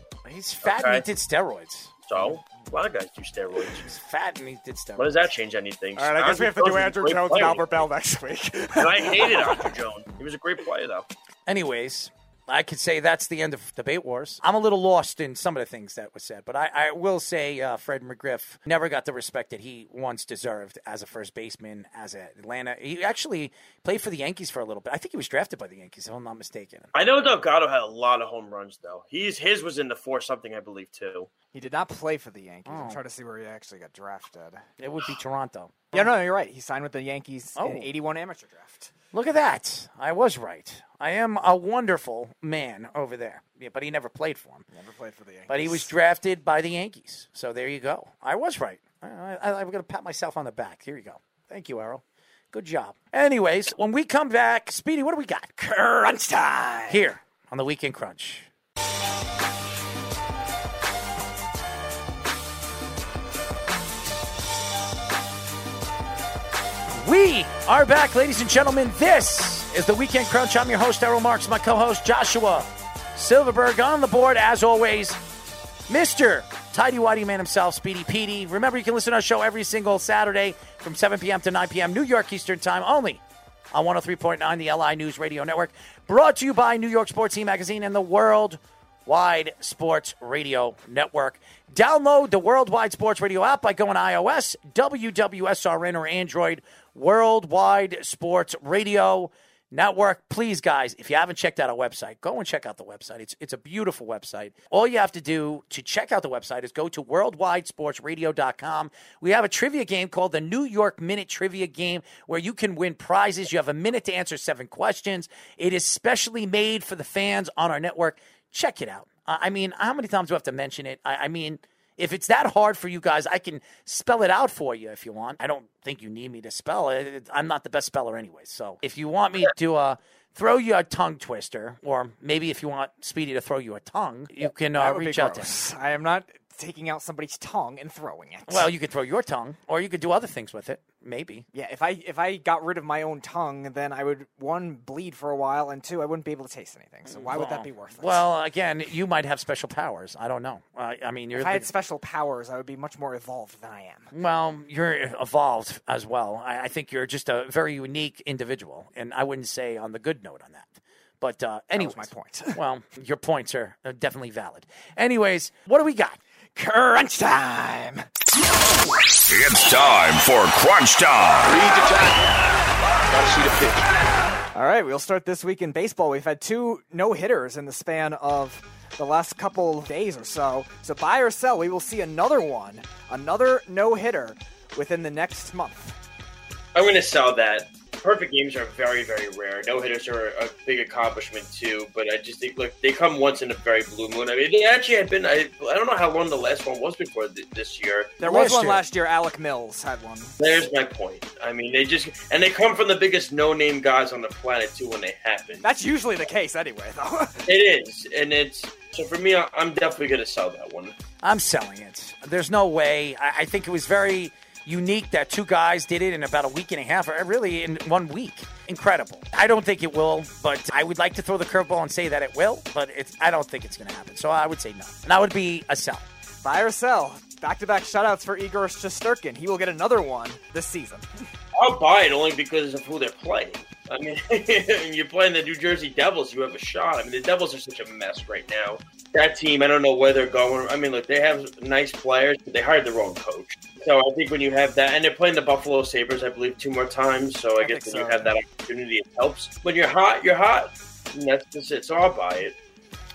He's fat and he did steroids. So, a lot of guys do steroids. He's fat and he did steroids. What does that change anything? All right, I guess we have to do Andrew great Jones and. Albert Belle next week. And I hated Andruw Jones. He was a great player, though. Anyways, I could say that's the end of debate wars. I'm a little lost in some of the things that were said, but I, I will say uh, Fred McGriff never got the respect that he once deserved as a first baseman, as a Atlanta. He actually played for the Yankees for a little bit. I think he was drafted by the Yankees, if I'm not mistaken. I know Delgado had a lot of home runs, though. He's his was in the four something, I believe, too. he did not play for the Yankees. Oh. I'm trying to see where he actually got drafted. It would be Toronto. Yeah, oh. no, you're right. He signed with the Yankees Oh. in 81 amateur draft. Look at that. I was right. I am a wonderful man over there. Yeah, but he never played for him. Never played for the Yankees. But he was drafted by the Yankees. So there you go. I was right. I, I, I'm going to pat myself on the back. Here you go. Thank you, Errol. Good job. Anyways, when we come back, Speedy, what do we got? crunch time. Here on the Weekend Crunch. We are back, ladies and gentlemen. This is the Weekend Crunch. I'm your host, Errol Marks, my co host, Joshua Silverberg. On the board, as always, Mr. Tidy Whitey Man himself, Speedy Petey. Remember, you can listen to our show every single Saturday from 7 p.m. to 9 p.m. New York Eastern Time only on 103.9, the LI News Radio Network. Brought to you by New York Sports Team Magazine and the Worldwide Sports Radio Network. Download the Worldwide Sports Radio app by going iOS, WWSRN, or Android. Worldwide Sports Radio Network. Please, guys, if you haven't checked out our website, go and check out the website. It's, it's a beautiful website. All you have to do to check out the website is go to worldwidesportsradio.com. We have a trivia game called the New York Minute Trivia Game where you can win prizes. You have a minute to answer seven questions. It is specially made for the fans on our network. Check it out. I mean, how many times do I have to mention it? I, I mean, if it's that hard for you guys, I can spell it out for you if you want. I don't think you need me to spell it. I'm not the best speller anyway. So if you want me to uh, throw you a tongue twister, or maybe if you want Speedy to throw you a tongue, you can uh, That would be reach out to him. I am not taking out somebody's tongue and throwing it. Well, you could throw your tongue, or you could do other things with it. Maybe. yeah, if I if I got rid of my own tongue, then I would one bleed for a while, and two, I wouldn't be able to taste anything. So why would that be worth it? Well, again, you might have special powers. I don't know. Uh, I mean, you're if I had special powers, I would be much more evolved than I am. Well, you're evolved as well. I, I think you're just a very unique individual, and I wouldn't say on the good note on that. But uh, anyways, my point. well, your points are uh, definitely valid. Anyways, what do we got? Crunch time. It's time for Crunch Time. Read the tackle. Got to see the pitch. All right, we'll start this week in baseball. We've had two no hitters in the span of the last couple of days or so. So buy or sell, we will see another one, another no hitter within the next month. I'm going to sell that. Perfect games are very, very rare. No hitters are a big accomplishment too, but I just think look, they come once in a very blue moon. I mean, they actually had been. I, I don't know how long the last one was before th- this year. There was Last one year. last year. Alec Mills had one. There's my point. I mean, they just and they come from the biggest no-name guys on the planet too when they happen. That's usually the case anyway, though. It is, and it's so for me. I- I'm definitely gonna sell that one. I'm selling it. There's no way. I, I think it was very unique that two guys did it in about a week and a half, or really in one week. Incredible. I don't think it will, but I would like to throw the curveball and say that it will, but it's, I don't think it's going to happen. So I would say no. And that would be a sell. Buy or sell. Back-to-back shutouts for Igor Shesterkin. He will get another one this season. I'll buy it only because of who they're playing. I mean, you're playing the New Jersey Devils, you have a shot. I mean, the Devils are such a mess right now. That team, I don't know where they're going. I mean, look, they have nice players, but they hired the wrong coach. So I think when you have that, and they're playing the Buffalo Sabres, I believe, two more times. So I, I guess when you so, have that opportunity, it helps. When you're hot, you're hot. And that's just it. So I'll buy it.